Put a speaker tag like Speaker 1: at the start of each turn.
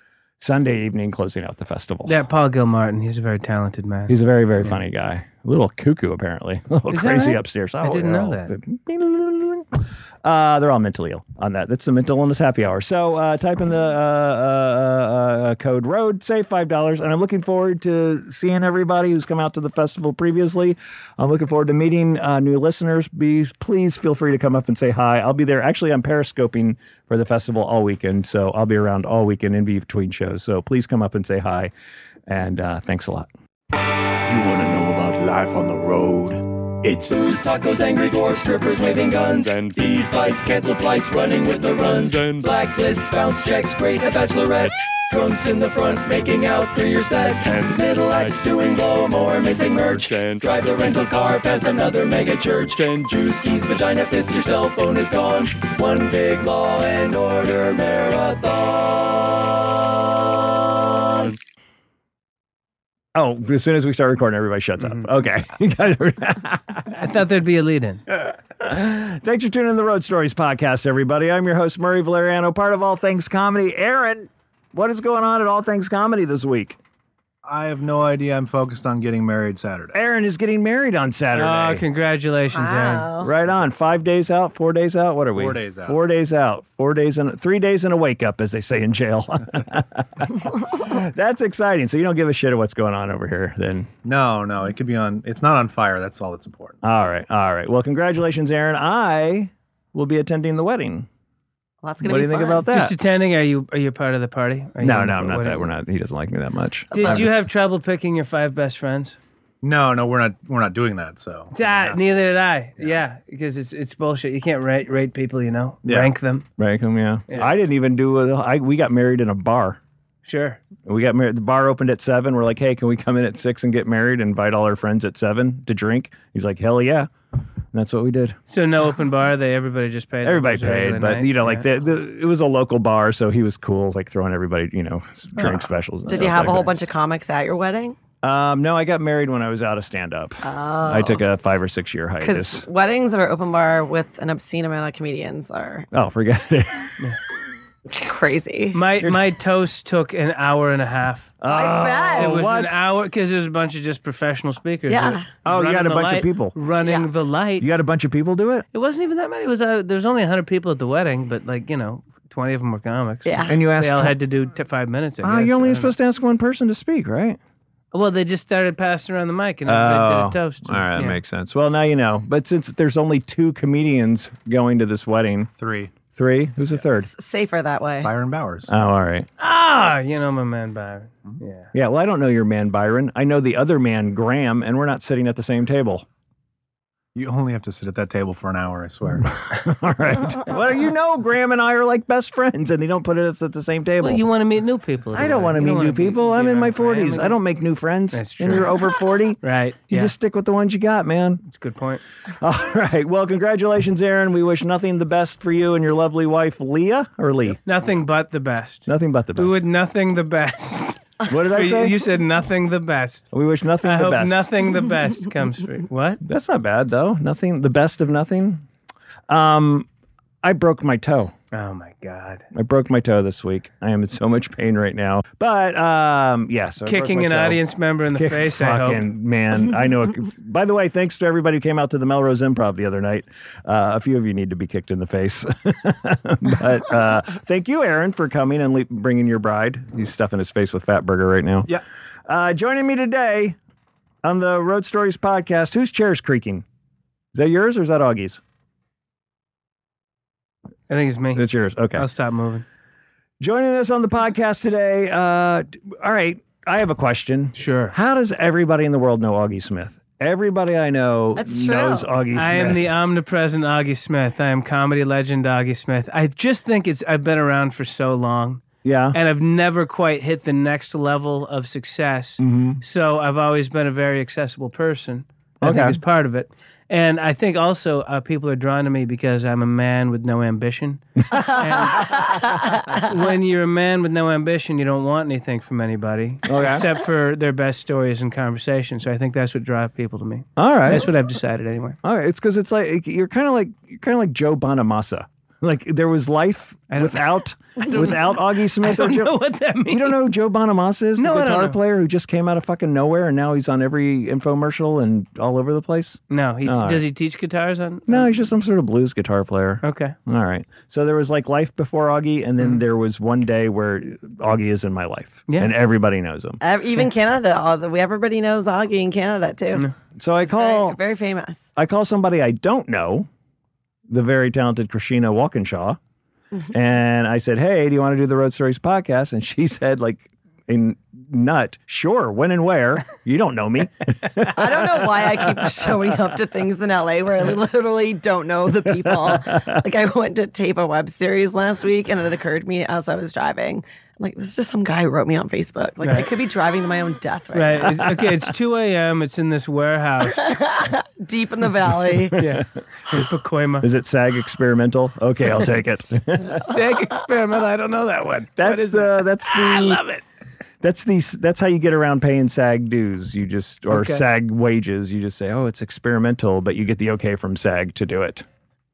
Speaker 1: Sunday evening, closing out the festival.
Speaker 2: That Paul Gilmartin. He's a very talented man.
Speaker 1: He's a very, very funny guy. A little cuckoo, apparently. A little
Speaker 2: Is that
Speaker 1: crazy
Speaker 2: right?
Speaker 1: upstairs.
Speaker 2: I didn't know
Speaker 1: that. Uh, they're all mentally ill on that. That's the mental illness happy hour. So uh, type in the uh, uh, uh, uh, code ROAD, save $5. And I'm looking forward to seeing everybody who's come out to the festival previously. I'm looking forward to meeting uh, new listeners. Be, please feel free to come up and say hi. I'll be there. Actually, I'm periscoping for the festival all weekend. So I'll be around all weekend in between shows. So please come up and say hi. And uh, thanks a lot.
Speaker 3: You want to know about life on the road? It's booze, tacos, angry dwarfs, strippers waving guns, and fees, fights, canceled flights, running with the runs, and blacklists, bounce checks, great a bachelorette, drunks in the front making out through your set, and middle acts doing blow more, missing merch, and drive the rental car past another mega church, and juice keys, vagina fist, your cell phone is gone. One big law and order marathon.
Speaker 1: Oh, as soon as we start recording, everybody shuts
Speaker 4: Mm-hmm.
Speaker 1: up. Okay. You guys are-
Speaker 2: I thought there'd be a lead in.
Speaker 1: Thanks for tuning in to the Road Stories podcast, everybody. I'm your host, Murray Valeriano, part of All Things Comedy. Aaron, what is going on at All Things Comedy this week?
Speaker 4: I have no idea. I'm focused on getting married Saturday.
Speaker 1: Aaron is getting married on
Speaker 4: Ah,
Speaker 2: Oh,
Speaker 1: Saturday.
Speaker 2: congratulations, Aaron.
Speaker 5: Wow.
Speaker 1: Right on. Five days out, four days out. What are we?
Speaker 4: Four days out.
Speaker 1: Four days out. Four days in, three days in a wake up, as they say in jail. That's exciting. So you don't give a shit at what's going on over here, then.
Speaker 4: No, no, it could be on. It's not on fire. That's all that's important.
Speaker 1: All right. All right. Well, congratulations, Aaron. I will be attending the wedding.
Speaker 5: Well, that's gonna
Speaker 1: What do
Speaker 5: be
Speaker 1: you think
Speaker 5: fun.
Speaker 1: about that?
Speaker 2: Just attending. Are you are you part of the party? Are you
Speaker 1: No,
Speaker 2: in
Speaker 1: no,
Speaker 2: the-
Speaker 1: I'm not
Speaker 2: what are
Speaker 1: that.
Speaker 2: you-
Speaker 1: We're not. He doesn't like me that much.
Speaker 2: Did you have trouble picking your five best friends?
Speaker 4: No, no, we're not. We're not doing that. So
Speaker 2: Ah, Neither did I. Yeah, because it's it's bullshit. You can't rate rate people. You know,
Speaker 4: Yeah.
Speaker 2: rank them.
Speaker 1: Rank 'em, yeah.
Speaker 2: Yeah.
Speaker 1: I didn't even do. A, I we got married in a bar.
Speaker 2: Sure.
Speaker 1: We got married. The bar opened at seven. We're like, hey, can we come in at six and get married and invite all our friends at seven to drink? He's like, hell yeah. And that's what we did.
Speaker 2: So no open bar. They everybody just paid.
Speaker 1: Everybody
Speaker 2: It was a regular
Speaker 1: paid, but
Speaker 2: night.
Speaker 1: you know, like
Speaker 2: Yeah.
Speaker 1: the, the, it was a local bar, so he was cool, like throwing everybody, you know, s- drink specials. And
Speaker 5: Did you
Speaker 1: stuff
Speaker 5: have a
Speaker 1: like
Speaker 5: whole
Speaker 1: that.
Speaker 5: bunch of comics at your wedding?
Speaker 1: Um, no, I got married when I was out of stand up.
Speaker 5: Oh,
Speaker 1: I took a five or six year hiatus.
Speaker 5: because weddings that are open bar with an obscene amount of comedians are
Speaker 1: Oh, forget it.
Speaker 5: crazy.
Speaker 2: my my toast took an hour and a half.
Speaker 5: I
Speaker 2: It
Speaker 5: bet.
Speaker 2: was
Speaker 1: Oh,
Speaker 2: an
Speaker 1: what?
Speaker 2: hour because there was a bunch of just professional speakers.
Speaker 5: Yeah.
Speaker 2: that-
Speaker 1: Oh, you
Speaker 2: running
Speaker 1: had a
Speaker 2: the
Speaker 1: bunch of
Speaker 2: light-
Speaker 1: people.
Speaker 2: running
Speaker 5: Yeah.
Speaker 2: the light.
Speaker 1: You got a bunch of people do it,
Speaker 2: It wasn't even that many. It was uh, there was only hundred people at the wedding, but like you know, twenty of them were comics.
Speaker 5: Yeah.
Speaker 1: and you asked.
Speaker 2: they all had to do t- five minutes. I
Speaker 1: Ah,
Speaker 2: guess.
Speaker 1: you're
Speaker 2: I
Speaker 1: only
Speaker 2: don't
Speaker 1: supposed to ask one person to speak, right?
Speaker 2: know. Well, they just started passing around the mic and everybody did a toast.
Speaker 1: Oh. All right, that
Speaker 2: Yeah.
Speaker 1: makes sense. Well, now you know. But since there's only two comedians going to this wedding,
Speaker 4: three,
Speaker 1: three, who's the third?
Speaker 5: It's safer that way.
Speaker 4: Byron Bowers.
Speaker 1: Oh, all right.
Speaker 2: ah, you know my man Byron. Yeah.
Speaker 1: Yeah, well, I don't know your man, Byron. I know the other man, Graham, and we're not sitting at the same table.
Speaker 4: You only have to sit at that table for an hour. I swear.
Speaker 1: All right. well, you know, Graham and I are like best friends, and they don't put us at the same table.
Speaker 2: Well, you want to meet new people.
Speaker 1: I don't want to
Speaker 2: You
Speaker 1: meet
Speaker 2: wanna
Speaker 1: new people. I'm
Speaker 2: you
Speaker 1: in
Speaker 2: know,
Speaker 1: my
Speaker 2: Brian,
Speaker 1: 40s. I don't make new friends.
Speaker 2: That's
Speaker 1: And
Speaker 2: true.
Speaker 1: you're over 40. you
Speaker 2: Right. yeah.
Speaker 1: just stick with the ones you got, man.
Speaker 2: That's a good point.
Speaker 1: All right. Well, congratulations, Aaron. We wish nothing the best for you and your lovely wife, Leah or Lee.
Speaker 2: Nothing but the best.
Speaker 1: Nothing but the
Speaker 2: We
Speaker 1: best.
Speaker 2: would nothing the best.
Speaker 1: what did I
Speaker 2: You-
Speaker 1: say?
Speaker 2: You said nothing the best.
Speaker 1: we wish nothing
Speaker 2: I
Speaker 1: the
Speaker 2: hope
Speaker 1: best.
Speaker 2: nothing the best comes for you. What?
Speaker 1: That's not bad though. Nothing. The best of nothing. Um, I broke my toe.
Speaker 2: Oh my God.
Speaker 1: I broke my toe this week. I am in so much pain right now. But um, yes, I broke
Speaker 2: Kicking
Speaker 1: my
Speaker 2: an
Speaker 1: toe.
Speaker 2: audience member in the
Speaker 1: Kick-
Speaker 2: face, I
Speaker 1: fucking
Speaker 2: hope.
Speaker 1: man, I know. it- By the way, thanks to everybody who came out to the Melrose Improv the other night. Uh, a few of you need to be kicked in the face, but uh, thank you, Aaron, for coming and le- bringing your bride. He's stuffing his face with Fatburger right now.
Speaker 4: yeah.
Speaker 1: Uh, joining me today on the Road Stories podcast, whose chair's creaking? Is that yours or is that Augie's?
Speaker 2: I think it's me.
Speaker 1: It's yours. Okay.
Speaker 2: I'll stop moving.
Speaker 1: Joining us on the podcast today. Uh, d- all right, I have a question.
Speaker 2: Sure.
Speaker 1: How does everybody in the world know Augie Smith? Everybody I know
Speaker 5: That's true.
Speaker 1: knows Augie Smith.
Speaker 2: I am the omnipresent Augie Smith. I am comedy legend Augie Smith. I just think it's I've been around for so long
Speaker 1: yeah.
Speaker 2: and I've never quite hit the next level of success.
Speaker 1: Mm-hmm.
Speaker 2: So I've always been a very accessible person. I
Speaker 1: Okay.
Speaker 2: think is part of it. And I think also uh, people are drawn to me because I'm a man with no ambition. And when you're a man with no ambition, you don't want anything from anybody
Speaker 1: Okay.
Speaker 2: except for their best stories and conversations. So I think that's what drives people to me.
Speaker 1: All right.
Speaker 2: That's what I've decided anyway.
Speaker 1: All right. It's because it's like you're kind of like you're kind of like Joe Bonamassa. Like there was life without without Augie Smith.
Speaker 2: I don't
Speaker 1: or Joe,
Speaker 2: know what that means.
Speaker 1: You don't know who Joe Bonamassa is,
Speaker 2: No,
Speaker 1: the
Speaker 2: I don't
Speaker 1: guitar
Speaker 2: know.
Speaker 1: player who just came out of fucking nowhere and now he's on every infomercial and all over the place?
Speaker 2: No, he
Speaker 1: All
Speaker 2: does he teach guitars on?
Speaker 1: No, he's just some sort of blues guitar player.
Speaker 2: Okay. Mm-hmm.
Speaker 1: All right. So there was like life before Augie, and then there was one day where Augie is in my life,
Speaker 2: Yeah.
Speaker 1: and everybody knows him.
Speaker 5: Ev- Even Canada, all the, we- everybody knows Augie in Canada too.
Speaker 1: So I
Speaker 5: Very,
Speaker 1: call
Speaker 5: very famous.
Speaker 1: I call somebody I don't know, the very talented Christina Walkinshaw, and I said, "Hey, do you want to do the Road Stories podcast?" And she said, like. In nut, sure. When and where? You don't know me.
Speaker 5: I don't know why I keep showing up to things in LA where I literally don't know the people. Like I went to tape a web series last week and it occurred to me as I was driving. I'm like, this is just some guy who wrote me on Facebook. Like I could be driving to my own death right,
Speaker 2: Right. It's, okay. It's two a.m. It's in this warehouse.
Speaker 5: now. Deep in the valley.
Speaker 2: Yeah. In Pacoima.
Speaker 1: Is it SAG experimental? Okay, I'll take it.
Speaker 2: Sick experiment. I don't know that one. What
Speaker 1: That's
Speaker 2: is
Speaker 1: the that's the
Speaker 2: I love it.
Speaker 1: That's the that's how you get around paying SAG dues. You just or
Speaker 2: Okay.
Speaker 1: SAG wages. You just say, "Oh, it's experimental," but you get the okay from SAG to do it.